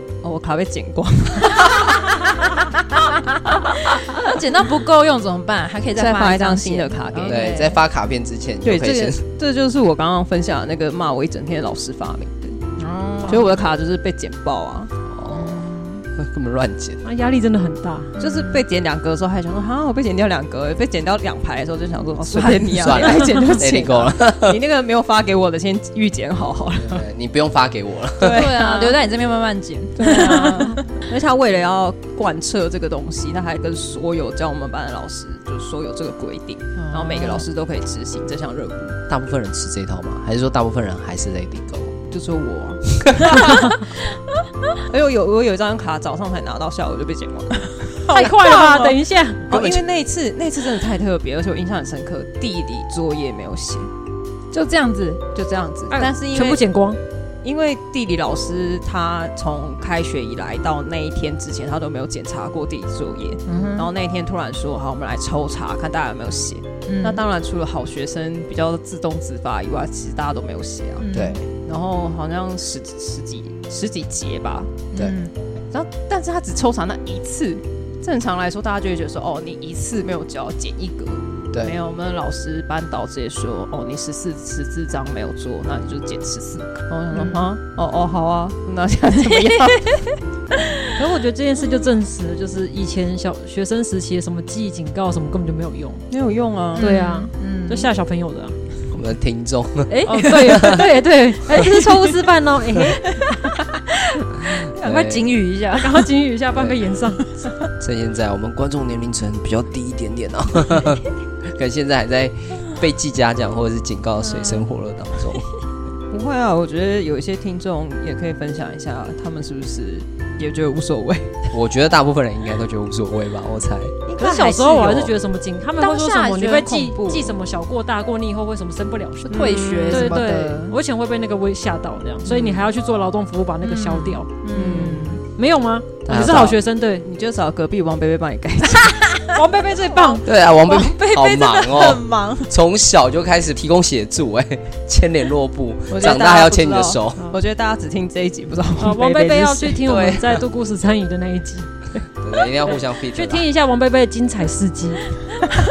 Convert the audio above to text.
哦，我卡被剪光，那 剪刀不够用怎么办？还可以再发发一张新的新卡给哦你。对， OK 在发卡片之前，你对，就可以这先个这就是我刚刚分享的那个骂我一整天的老师发明的，哦所以我的卡就是被剪爆啊，哦，根本乱剪。啊，压力真的很大。就是被剪两格的时候还想说，哈，我被剪掉两格，被剪掉两排的时候就想说，哦随便你啊，算你了来剪就 Let 剪 it go 了，啊，你那个没有发给我的先预剪好好了。对你不用发给我了。对啊，留在你这边慢慢剪。 而且他为了要贯彻这个东西，他还跟所有教我们班的老师就说有这个规定，然后每个老师都可以执行这项任务。大部分人吃这一套吗？还是说大部分人还是 Let it go？就说我、啊，而且我有我有一张卡，早上才拿到，下午就被剪光了。太快了吧！等一下，哦，因为那一次那一次真的太特别，而且我印象很深刻，地理作业没有写，就这样子，就这样子。哎但是因全部为剪光。因为地理老师他从开学以来到那一天之前，他都没有检查过地理作业，然后那一天突然说好，我们来抽查看大家有没有写。那当然，除了好学生比较自动自发以外，其实大家都没有写啊。对，然后好像十十几十几节吧，对嗯嗯然后但是他只抽查那一次。正常来说，大家就会觉得说，哦，你一次没有交，减一格。没对，有，我们老师班导直接说，哦，你十四十四张没有做，那你就减十四格。然后我想说，啊、哦哦，好啊，那现在怎么 样？可是我觉得这件事就证实了，就是以前小学生时期的什么记忆警告什么根本就没有用，没有用啊对啊，嗯 哦就吓小朋友的啊。我们的听众哎，对对 对，哎，这是错误示范哦，哎，赶快警语一下。赶快警语一下，半被延 上。趁现在我们观众年龄层比较低一点 点啊，跟现在还在被记嘉奖或者是警告的水深火热当中。不会啊，我觉得有一些听众也可以分享一下，他们是不是也觉得无所谓？我觉得大部分人应该都觉得无所谓吧，我猜。可是小时啊候我还是觉得，得什么警，他们会说什么当下你觉得被很记恐怖记什么小过大过，你以后会什么升不了学。退学对什么对的，，我以前会被那个威吓到这样，所以你还要去做劳动服务把那个消掉，嗯，没有吗？啊你是好学生，对，你就找隔壁王贝贝帮你改。王贝贝最 棒，对啊，王贝王贝好贝真忙的很哦，忙，从小就开始提供协助， 哎，签联络簿我，觉得长大大家还要不牵你的知道 手。我觉得大家只听这一集不知道啊，王哦王贝贝是要谁去听我们在做故事参与的那一 集，对对，一定要互相 fit 去听一下王贝贝的精彩事 迹，